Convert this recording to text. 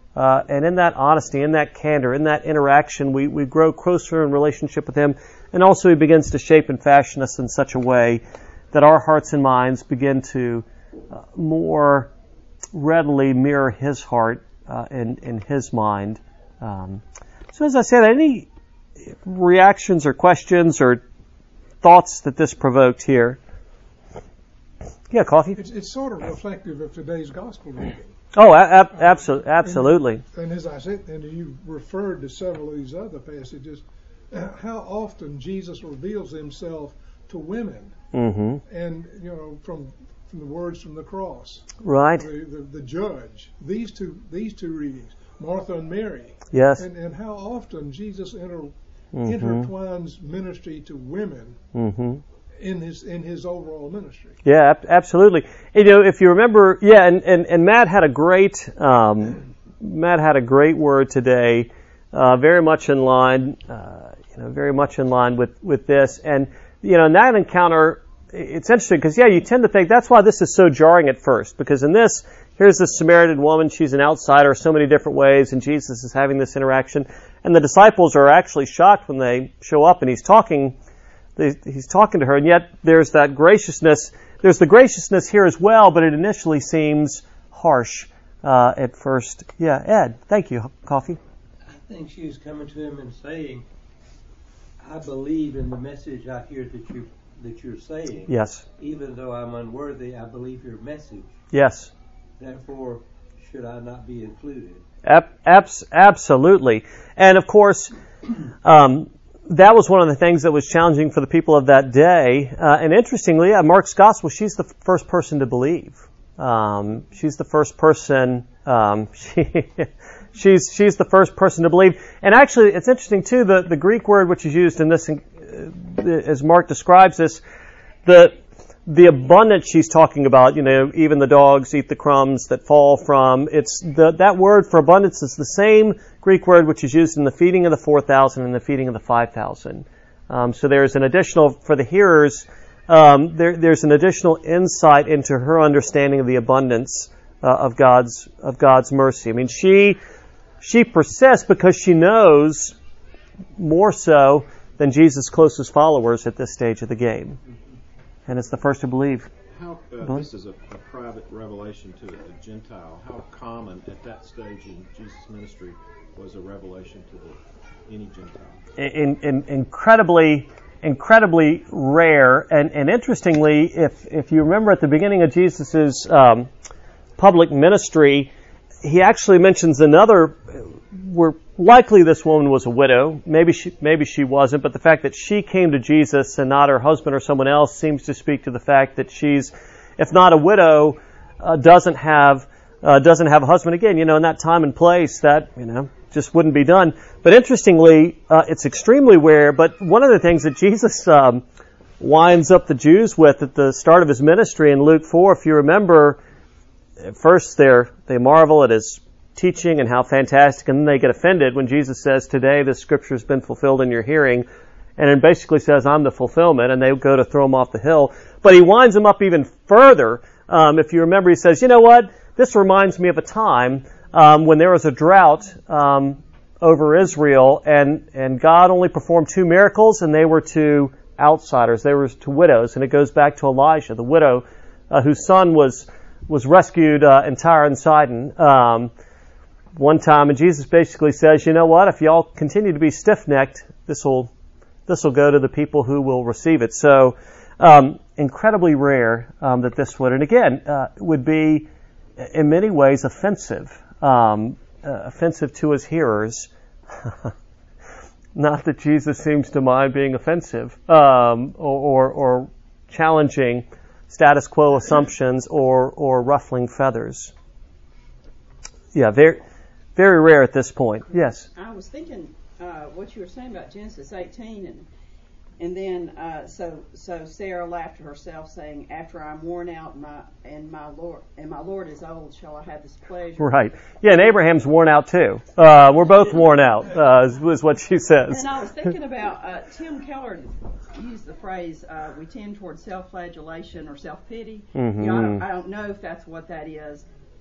Uh, and in that honesty, in that candor, in that interaction, we, we grow closer in relationship with Him. And also, He begins to shape and fashion us in such a way that our hearts and minds begin to uh, more readily mirror His heart uh, and, and His mind. Um, so, as I said, any reactions or questions or thoughts that this provoked here? Yeah, coffee. It's, it's sort of reflective of today's gospel reading. Oh, ab- absolutely, absolutely. And, and, as I said, and you referred to several of these other passages, how often Jesus reveals Himself to women Mm-hmm. And you know, from from the words from the cross, right? The, the, the judge. These two these two readings, Martha and Mary. Yes. And and how often Jesus inter, mm-hmm. intertwines ministry to women. Mm-hmm. In his in his overall ministry. Yeah, absolutely. You know, if you remember, yeah, and and, and Matt had a great um, Matt had a great word today, uh, very much in line, uh, you know, very much in line with with this, and you know, in that encounter, it's interesting because yeah, you tend to think that's why this is so jarring at first because in this, here's this Samaritan woman, she's an outsider so many different ways, and Jesus is having this interaction, and the disciples are actually shocked when they show up and he's talking, he's talking to her, and yet there's that graciousness there's the graciousness here as well, but it initially seems harsh uh, at first. Yeah, Ed, thank you. Coffee. I think she was coming to him and saying, "I believe in the message I hear that you that you're saying. Yes. Even though I'm unworthy, I believe your message. Yes. Therefore, should I not be included?" Ab- abs- absolutely. And of course, um, that was one of the things that was challenging for the people of that day. Uh, and interestingly, uh, Mark's gospel, she's the first person to believe. Um, she's the first person. Um, she, she's she's the first person to believe. And actually, it's interesting too. The the Greek word which is used in this, uh, as Mark describes this, the the abundance she's talking about, you know, even the dogs eat the crumbs that fall from, it's the, that word for abundance is the same Greek word which is used in the feeding of the 4,000 and the feeding of the 5,000. Um, so there's an additional, for the hearers, um, there, there's an additional insight into her understanding of the abundance uh, of God's, of God's mercy. I mean, she, she persists because she knows more so than Jesus' closest followers at this stage of the game and it's the first to believe. How, uh, this is a, a, private revelation to a Gentile. How common at that stage in Jesus' ministry was a revelation to the, any Gentile? In, in, incredibly, incredibly rare. And, and interestingly, if, if you remember at the beginning of Jesus' um, public ministry, he actually mentions another we're likely this woman was a widow. Maybe she, maybe she wasn't, but the fact that she came to Jesus and not her husband or someone else seems to speak to the fact that she's, if not a widow, uh, doesn't have uh, doesn't have a husband. Again, you know, in that time and place, that you know just wouldn't be done. But interestingly, uh, it's extremely rare. But one of the things that Jesus um, winds up the Jews with at the start of his ministry in Luke four, if you remember, first they they marvel at his teaching and how fantastic, and then they get offended when Jesus says, Today this scripture has been fulfilled in your hearing, and it basically says, I'm the fulfillment, and they go to throw him off the hill. But he winds them up even further. Um, if you remember, he says, You know what? This reminds me of a time um, when there was a drought um, over Israel, and, and God only performed two miracles, and they were to outsiders, they were to widows, and it goes back to Elijah, the widow uh, whose son was was rescued uh, in Tyre and Sidon. Um, one time, and Jesus basically says, you know what? If y'all continue to be stiff-necked, this will this will go to the people who will receive it. So, um, incredibly rare um, that this would, and again, uh, would be in many ways offensive, um, uh, offensive to his hearers. Not that Jesus seems to mind being offensive um, or, or, or challenging status quo assumptions or, or ruffling feathers. Yeah, very very rare at this point. Yes. I was thinking uh, what you were saying about Genesis 18, and and then uh, so so Sarah laughed to herself, saying, "After I'm worn out, my and my Lord and my Lord is old, shall I have this pleasure?" Right. Yeah, and Abraham's worn out too. Uh, we're both worn out. Uh, is, what she says. And I was thinking about uh, Tim Keller used the phrase, uh, "We tend towards self-flagellation or self-pity." Mm-hmm. You know, I, don't, I don't know if that's what that is.